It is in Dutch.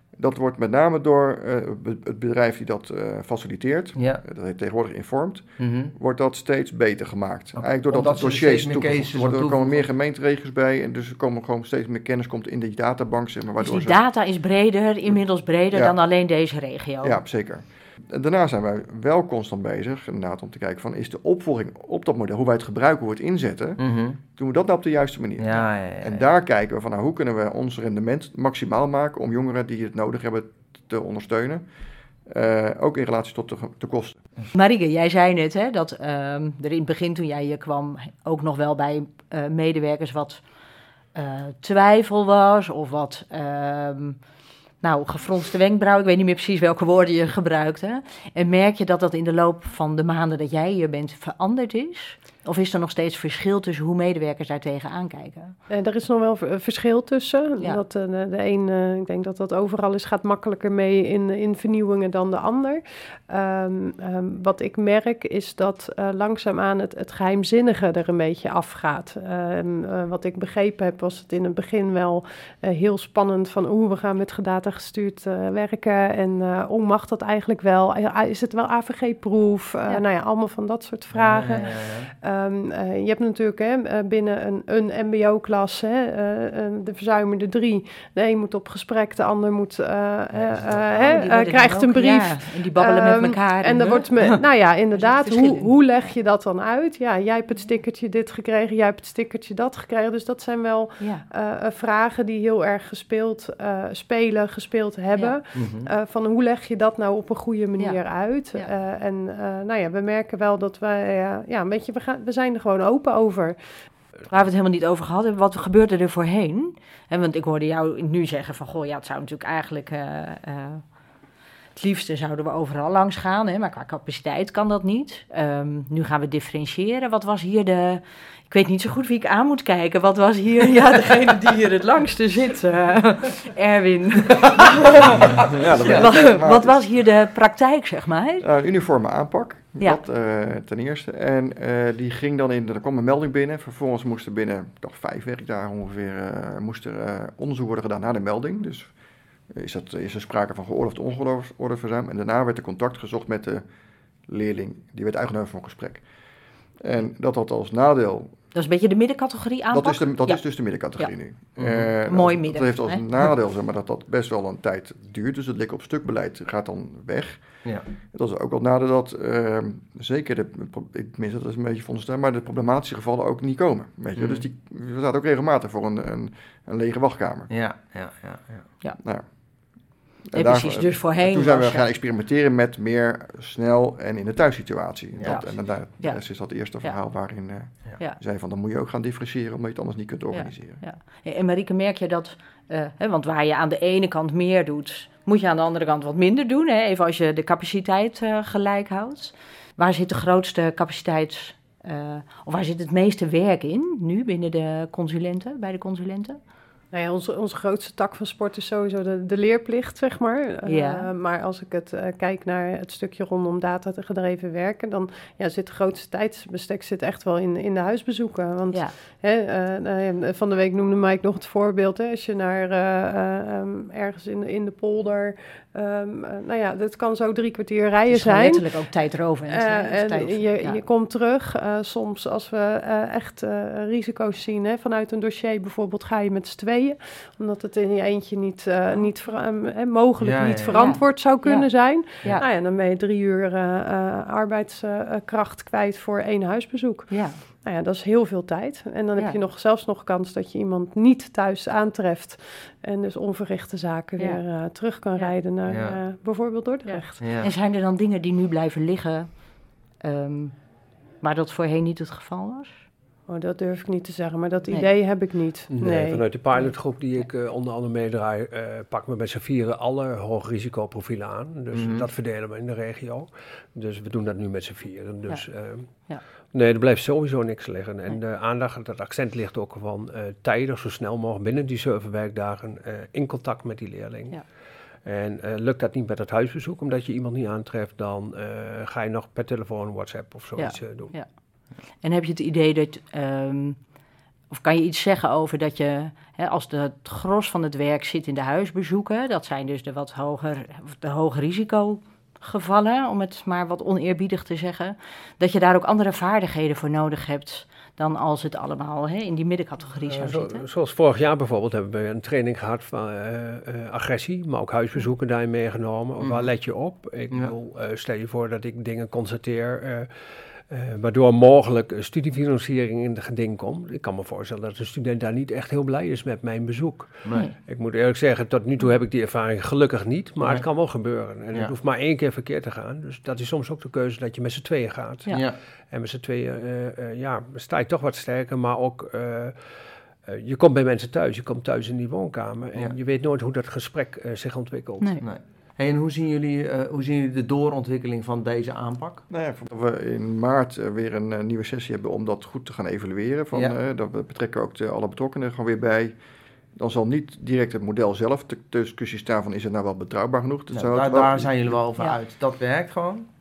Dat wordt met name door eh, het bedrijf die dat eh, faciliteert, ja. eh, dat heet tegenwoordig Informed, mhm. wordt dat steeds beter gemaakt. Eigenlijk doordat Omdat er dossiers toegevoegd worden. Er komen meer gemeenteregels bij en dus er komen gewoon steeds meer kennis komt in die databank. Zeg maar, Dus waardoor die ze- data is breder, inmiddels breder Ja. dan alleen deze regio. Ja, zeker. Daarna zijn wij wel constant bezig, inderdaad, om te kijken van is de opvolging op dat model, hoe wij het gebruiken, hoe we het inzetten, Mhm. doen we dat nou op de juiste manier? Ja, ja, ja, En daar kijken we van nou, hoe kunnen we ons rendement maximaal maken om jongeren die het nodig hebben te ondersteunen. Eh, ook in relatie tot de, de kosten. Marike, jij zei net hè, dat ehm, er in het begin toen jij hier kwam ook nog wel bij eh, medewerkers wat eh, twijfel was of wat ehm, nou, gefronste wenkbrauw. Ik weet niet meer precies welke woorden je gebruikte. En merk je dat dat in de loop van de maanden dat jij hier bent veranderd is? Of is er nog steeds verschil tussen hoe medewerkers daar tegenaan kijken? Eh, er is nog wel ver- verschil tussen. Ja. Dat, eh, de, de een, eh, ik denk dat dat overal is, gaat makkelijker mee in, in vernieuwingen dan de ander. Ehm, ehm, wat ik merk is dat eh, langzaamaan het, het geheimzinnige er een beetje afgaat. Ehm, eh, wat ik begrepen heb, was het in het begin wel eh, heel spannend van oeh, we gaan met gedata gestuurd eh, werken. En eh oh, mag dat eigenlijk wel? Is het wel AVG-proef? Eh, Ja. Nou ja, allemaal van dat soort vragen. Ja, Ehm, eh, je hebt natuurlijk hè, eh, binnen een, een MBO-klas hè, eh, eh, de verzuimende drie. De een moet op gesprek, de ander moet, hè, Oh, krijgt een brief. ja, en die babbelen Ehm, met elkaar. En dan wordt me, nou ja, inderdaad, hoe, hoe leg je dat dan uit? Ja, jij hebt het stickertje dit gekregen, jij hebt het stickertje dat gekregen. Dus dat zijn wel Ja. vragen die heel erg gespeeld eh, spelen, gespeeld hebben. Mhm. Eh, van hoe leg je dat nou op een goede manier Ja. uit? Ja. Eh, en eh, nou ja, we merken wel dat wij, ja, een beetje, we, gaan, we zijn er gewoon open over. Waar we het helemaal niet over gehad hebben, wat gebeurde er voorheen? Want ik hoorde jou nu zeggen van, goh, ja, het zou natuurlijk eigenlijk... eh, eh, het liefste zouden we overal langs gaan, hè, maar qua capaciteit kan dat niet. Ehm, nu gaan we differentiëren. Wat was hier de... Ik weet niet zo goed wie ik aan moet kijken. Wat was hier... Ja, degene die hier het langste zit. eh, Erwin. Ja, dat wat, wat was hier de praktijk, zeg maar? Een uniforme aanpak, Ja. dat eh, ten eerste. En die ging dan in, er kwam een melding binnen. Vervolgens moest er binnen, dacht vijf werkdagen ongeveer, moest er onderzoek worden gedaan naar de melding. Dus is, dat, is er sprake van geoorloofd of ongeoorloofd verzuim. En daarna werd er contact gezocht met de leerling. Die werd uitgenodigd voor een gesprek. En dat had als nadeel Dat is een beetje de middencategorie aanpak. dat, is, de, dat Ja. is dus de middencategorie nu. Mhm. Eh, Mooi dat- midden, Dat heeft als hè? nadeel zeg maar, dat dat best wel een tijd duurt. Dus het lik op stukbeleid gaat dan weg. Ja. Dat is ook wel het nadeel dat ehm, zeker, de, ik tenminste dat is een beetje veronderstel, maar de problematische gevallen ook niet komen. Weet je? Mhm. Dus die, we zaten ook regelmatig voor een, een, een lege wachtkamer. Ja, ja, ja, ja. Nou, Nee, precies. Dus voorheen Toen zijn we gaan experimenteren met meer snel en in de thuissituatie. Ja. Dat, en daar, Ja. is dat eerste Ja. verhaal waarin eh Ja. we zeiden van dan moet je ook gaan differentiëren omdat je het anders niet kunt organiseren. Ja. En Marieke, merk je dat, eh, hè, want waar je aan de ene kant meer doet, moet je aan de andere kant wat minder doen. Hè? Even als je de capaciteit eh, gelijk houdt. Waar zit de grootste capaciteit, eh, of waar zit het meeste werk in nu binnen de consulenten, bij de consulenten? Nou ja, onze, onze grootste tak van sport is sowieso de, de leerplicht, zeg maar. Eh, Ja. maar als ik het eh, kijk naar het stukje rondom data te gedreven werken, dan ja, zit de grootste tijdsbestek zit echt wel in, in de huisbezoeken. Want Ja, hè, eh, nou van de week noemde Mike nog het voorbeeld. Hè, als je naar eh, eh, ehm, ergens in, de- in de polder, ehm, eh, nou ja, dat kan zo drie kwartier het rijden is gewoon zijn. letterlijk ook tijd erover. En, Eh, het is en tijd- je, ja. je komt terug. eh, soms als we eh, echt eh, risico's zien hè, vanuit een dossier, bijvoorbeeld ga je met z'n tweeën. Omdat het in je eentje niet, eh, niet eh, eh, mogelijk Ja, niet verantwoord zou kunnen Ja. zijn. ja. Nou ja, dan ben je drie uur eh, eh, arbeidskracht kwijt voor één huisbezoek. ja. Nou ja, dat is heel veel tijd. En dan Ja. heb je nog, zelfs nog kans dat je iemand niet thuis aantreft. En dus onverrichte zaken Ja. weer eh, terug kan Ja. rijden naar Ja. eh, bijvoorbeeld Dordrecht. Ja. En zijn er dan dingen die nu blijven liggen, ehm, maar dat voorheen niet het geval was? Oh, dat durf ik niet te zeggen, maar dat Nee. idee heb ik niet. Nee, Nee. vanuit de pilotgroep die ik eh, onder andere meedraai, eh pakken we met z'n vieren alle hoogrisicoprofielen aan. Dus Mhm. dat verdelen we in de regio. Dus we doen dat nu met z'n vieren. Dus Ja. nee, er blijft sowieso niks liggen. En de aandacht, het accent ligt ook van eh, tijdig, zo snel mogelijk binnen die zeven werkdagen eh, in contact met die leerling. Ja. En eh, lukt dat niet met het huisbezoek, omdat je iemand niet aantreft, dan eh, ga je nog per telefoon, WhatsApp of zoiets doen. Ja. En heb je het idee dat, ehm, of kan je iets zeggen over dat je, hè, als de, het gros van het werk zit in de huisbezoeken, dat zijn dus de wat hoger, of de hoge risicogevallen, om het maar wat oneerbiedig te zeggen, dat je daar ook andere vaardigheden voor nodig hebt dan als het allemaal hè, in die middencategorie zou zitten? Zoals vorig jaar bijvoorbeeld hebben we een training gehad van agressie, maar ook huisbezoeken daarin meegenomen. Mm. Waar let je op? Ik wil, stel je voor dat ik dingen constateer uh, waardoor mogelijk studiefinanciering in de geding komt. Ik kan me voorstellen dat een student daar niet echt heel blij is met mijn bezoek. Nee. Ik moet eerlijk zeggen, tot nu toe heb ik die ervaring gelukkig niet, maar het kan wel gebeuren. En het hoeft maar één keer verkeerd te gaan. Dus dat is soms ook de keuze dat je met z'n tweeën gaat. Ja. En met z'n tweeën, uh, ja, sta je toch wat sterker, maar ook... je komt bij mensen thuis, je komt thuis in die woonkamer en je weet nooit hoe dat gesprek zich ontwikkelt. Nee. En hoe zien, jullie, uh, hoe zien jullie de doorontwikkeling van deze aanpak? Nou ja, we in maart uh, weer een uh, nieuwe sessie hebben om dat goed te gaan evalueren. Van, ja. dat we betrekken ook de, alle betrokkenen gewoon weer bij. Dan zal niet direct het model zelf de discussie staan van is het nou wel betrouwbaar genoeg. Dat nou, daar, daar zijn jullie wel over uit. Dat werkt gewoon.